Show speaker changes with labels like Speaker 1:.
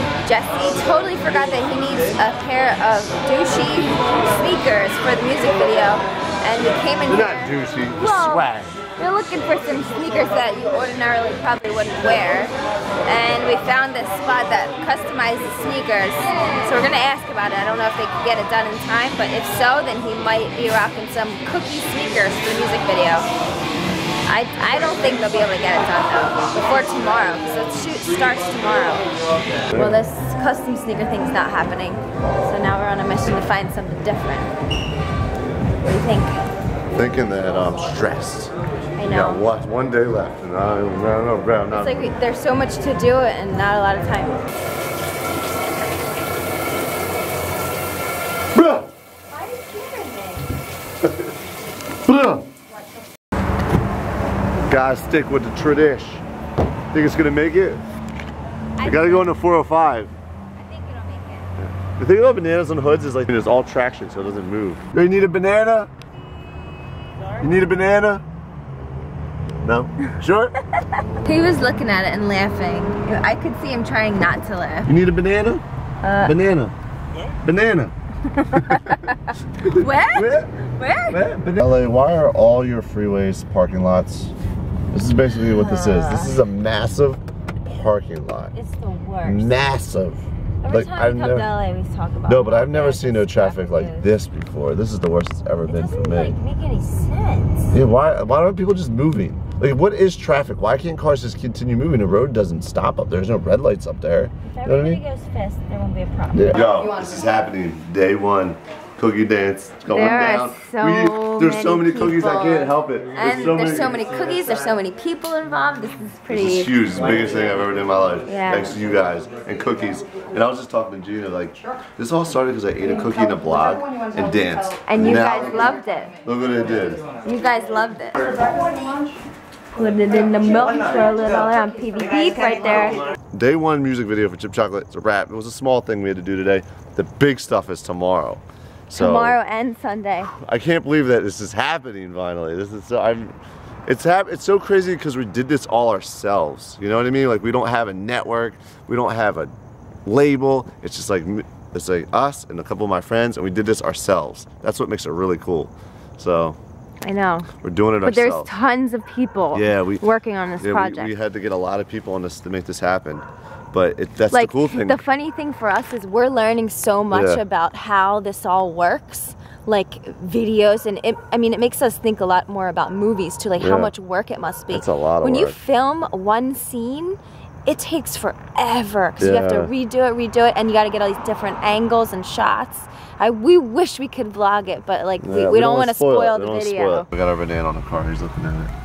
Speaker 1: Jesse totally forgot that he needs a pair of douchey sneakers for the music video, and he came in
Speaker 2: They're
Speaker 1: here.
Speaker 2: not douchey,
Speaker 1: Well,
Speaker 2: swag.
Speaker 1: We're looking for some sneakers that you ordinarily probably wouldn't wear, and we found this spot that customizes sneakers. So we're gonna ask about it. I don't know if they can get it done in time, but if so, then he might be rocking some cookie sneakers for the music video. I, I don't think they'll be able to get it done though before tomorrow because the shoot starts tomorrow. Well, this custom sneaker thing's not happening, so now we're on a mission to find something different. What do you think?
Speaker 2: Thinking that I'm stressed.
Speaker 1: I
Speaker 2: We
Speaker 1: know.
Speaker 2: got what? One day left, and I don't know, bro.
Speaker 1: It's like we, there's so much to do and not a lot of time.
Speaker 2: Bruh!
Speaker 1: Why are you scaring me?
Speaker 2: Bruh! Gotta stick with the tradition. Think it's gonna make it?
Speaker 1: I
Speaker 2: You gotta go into 405.
Speaker 1: I think it'll make it.
Speaker 2: The thing about bananas on hoods is like it's all traction, so it doesn't move. Do You need a banana? You need a banana? No? Sure?
Speaker 1: He was looking at it and laughing. I could see him trying not to laugh.
Speaker 2: You need a banana?
Speaker 1: Uh,
Speaker 2: Banana. Banana.
Speaker 1: where?
Speaker 2: Where?
Speaker 1: Where?
Speaker 2: LA, why are all your freeways parking lots? This is basically what this is. This is a massive parking lot.
Speaker 1: It's the worst.
Speaker 2: Massive.
Speaker 1: Every
Speaker 2: Like,
Speaker 1: time
Speaker 2: I've
Speaker 1: we come
Speaker 2: never-
Speaker 1: to LA, we talk about
Speaker 2: No, but I've never seen no
Speaker 1: this
Speaker 2: traffic like
Speaker 1: is.
Speaker 2: this before. This is the worst it's ever
Speaker 1: It
Speaker 2: been for
Speaker 1: doesn't
Speaker 2: me.
Speaker 1: like make any sense.
Speaker 2: Yeah, why why aren't people just moving? Like what is traffic? Why can't cars just continue moving? The road doesn't stop up there. There's no red lights up there.
Speaker 1: If
Speaker 2: You know what I
Speaker 1: everybody
Speaker 2: mean?
Speaker 1: goes fast, there won't be a problem.
Speaker 2: Yeah. Yo, this is happening. Day one. Cookie dance. It's going
Speaker 1: There are
Speaker 2: down.
Speaker 1: so
Speaker 2: there's so
Speaker 1: many
Speaker 2: many cookies I
Speaker 1: people.
Speaker 2: can't help it.
Speaker 1: And there's so many cookies, there's so many people involved. This is
Speaker 2: This
Speaker 1: pretty.
Speaker 2: is huge. It's the biggest thing I've ever done in my life.
Speaker 1: Yeah.
Speaker 2: Thanks to you guys and cookies. And I was just talking to Jeana, like, this all started because I ate a cookie in a blog and danced.
Speaker 1: And you
Speaker 2: Now-
Speaker 1: guys loved it.
Speaker 2: Look what I did.
Speaker 1: You guys loved it. Put it in the milk, throw it all around. PB beef right there.
Speaker 2: Day one music video for Chip Chocolate. It's a wrap. It was a small thing we had to do today. The big stuff is tomorrow. So
Speaker 1: Tomorrow and Sunday.
Speaker 2: I can't believe that this is happening finally. This is so I'm it's hap- it's so crazy because we did this all ourselves. You know what I mean? Like we don't have a network, we don't have a label. It's just like it's like us and a couple of my friends and we did this ourselves. That's what makes it really cool. So,
Speaker 1: I know.
Speaker 2: we're doing it
Speaker 1: But there's tons of people
Speaker 2: Yeah, we-
Speaker 1: working on this
Speaker 2: yeah,
Speaker 1: project.
Speaker 2: we, we had to get a lot of people on this to make this happen. But it, that's
Speaker 1: like
Speaker 2: the cool thing.
Speaker 1: the funny thing for us is we're learning so much
Speaker 2: Yeah.
Speaker 1: about how this all works like videos and it, i mean it makes us think a lot more about movies too like how much work it must be
Speaker 2: It's a lot of
Speaker 1: when you
Speaker 2: work.
Speaker 1: film one scene it takes forever because you have to redo it redo it and you got to get all these different angles and shots i we wish we could vlog it but like we,
Speaker 2: Yeah,
Speaker 1: we, don't,
Speaker 2: wanna
Speaker 1: want to spoil,
Speaker 2: it.
Speaker 1: The video
Speaker 2: spoil. We got our banana on the car. He's looking at it.